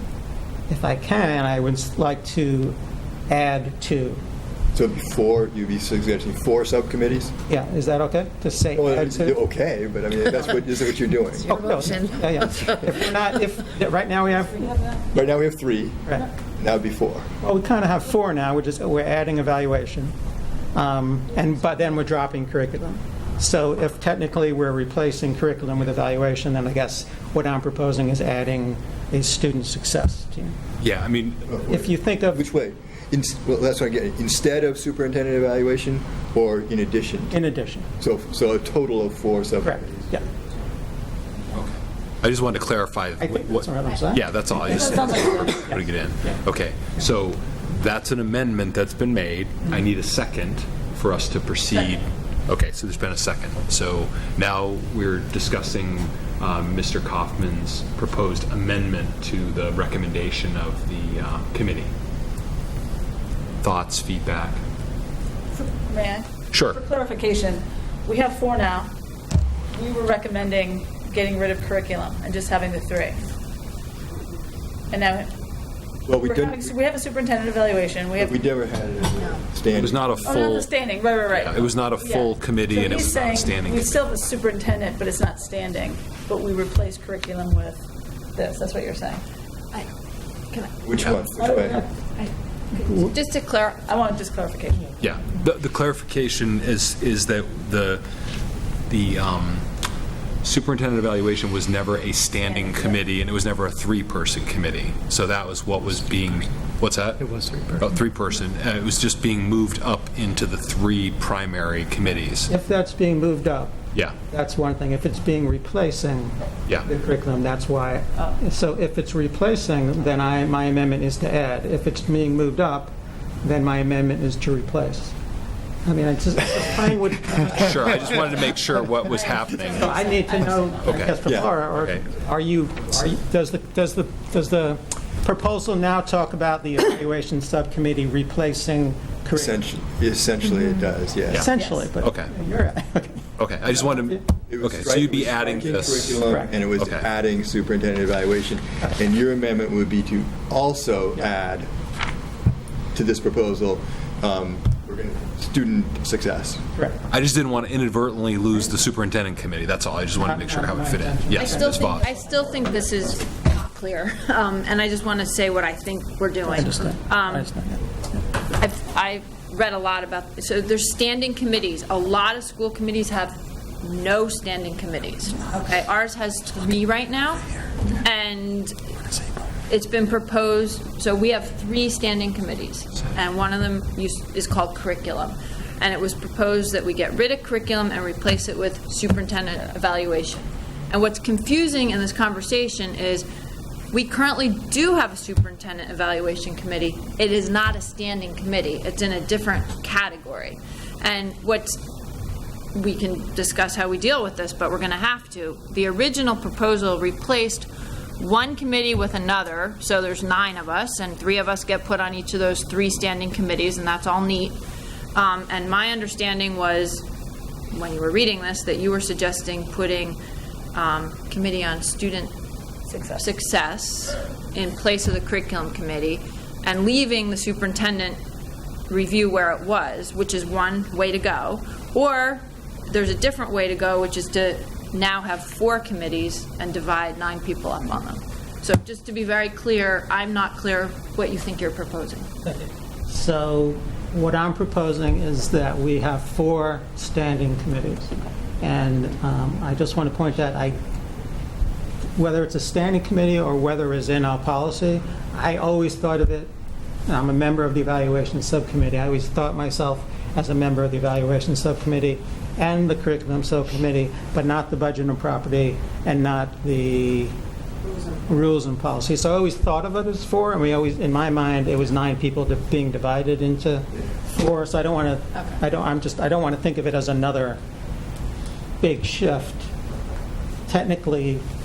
if I can, I would like to add to, So it'd be four, you'd be suggesting four subcommittees? yeah, is that okay? To say Well, add it's to? okay, but I mean, that's what, this is what you're doing. Oh, no, yeah, yeah. If we're not, if, right now we have, Right now, we have three, right. now it'd be four. well, we kind of have four now, we're just, we're adding evaluation. Um, And, but then we're dropping curriculum. So if technically we're replacing curriculum with evaluation, then I guess what I'm proposing is adding a student success team. Oh, Yeah, I mean, If you think of Which way? In- Well, that's what I'm getting, instead of superintendent evaluation or in addition? to- In addition, So, so a total of four correct, subcommittees? yeah. I just wanted to clarify. I think what- that's what I'm saying. Yeah, that's all, I just putting it in. Okay, so that's an amendment that's been made. I need a second for us to proceed. Okay, so there's been a second. So now we're discussing um, Mr. Kaufman's proposed amendment to the recommendation of the uh, committee. Thoughts, feedback? May I? Sure. For clarification, we have four now. We were recommending getting rid of curriculum and just having the three. And now, Well, we we're having, didn't, we have a superintendent evaluation, we have, we never had it standing. It was not a oh, not full, the standing, right, right, Yeah, right. it was not a Yeah. full committee So and it he's was not a saying standing We committee. still have a superintendent, but it's not standing, but we replace curriculum with this, that's what you're saying. I- can I- Which one? Which way? I- Just to clarify, I want just clarification. Yeah, the, the clarification is, is that the, the um, superintendent evaluation was never a standing committee, and it was never a three-person committee. So that was what was being, what's that? It was three-person. Oh, three-person, Uh, it was just being moved up into the three primary committees. If that's being moved up, Yeah, that's one thing. If it's being replacing Yeah. the curriculum, that's why. So if it's replacing, then I, my amendment is to add. If it's being moved up, then my amendment is to replace. I mean, it's just, it's fine with, sure, I just wanted to make sure what was happening. So I need to know, I guess, from yeah, Laura, or okay. are you, are you- does the, does the, does the proposal now talk about the evaluation subcommittee replacing curriculum? Essentially, essentially Mm-hmm. it does, yeah. Essentially, but. Okay. You're, okay. Okay, I just wanted It to, was okay, so stri- you'd it be was adding striking this. curriculum, Correct. And it was Okay. adding superintendent evaluation. And your amendment would be to also add to this proposal, um, we're gonna- student success. Correct. I just didn't want to inadvertently lose the superintendent committee, that's all. I just wanted to make sure how it fit in. I Yes, still Ms. think, Voss. I still think this is not clear, Um, and I just want to say what I think we're doing. Um, I've, I've read a lot about, so there's standing committees. A lot of school committees have no standing committees. Okay, ours has three right now, and it's been proposed, so we have three standing committees, and one of them us- is called curriculum. And it was proposed that we get rid of curriculum and replace it with superintendent evaluation. And what's confusing in this conversation is, we currently do have a superintendent evaluation committee. It is not a standing committee. It's in a different category. And what's we can discuss how we deal with this, but we're going to have to. The original proposal replaced one committee with another, so there's nine of us, and three of us get put on each of those three standing committees, and that's all neat. Um, and my understanding was, when you were reading this, that you were suggesting putting um, committee on student Success. success in place of the curriculum committee, and leaving the superintendent review where it was, which is one way to go. Or there's a different way to go, which is to now have four committees and divide nine people up on them. So just to be very clear, I'm not clear what you think you're proposing. So what I'm proposing is that we have four standing committees. And um, I just want to point that I, whether it's a standing committee or whether it's in our policy, I always thought of it, and I'm a member of the evaluation subcommittee, I always thought myself as a member of the evaluation subcommittee and the curriculum subcommittee, but not the budget and property and not the rules and policies. So I always thought of it as four, and we always, in my mind, it was nine people di- being divided into four, so I don't want to, I don't, I'm just, I don't want to think of it as another big shift. Technically,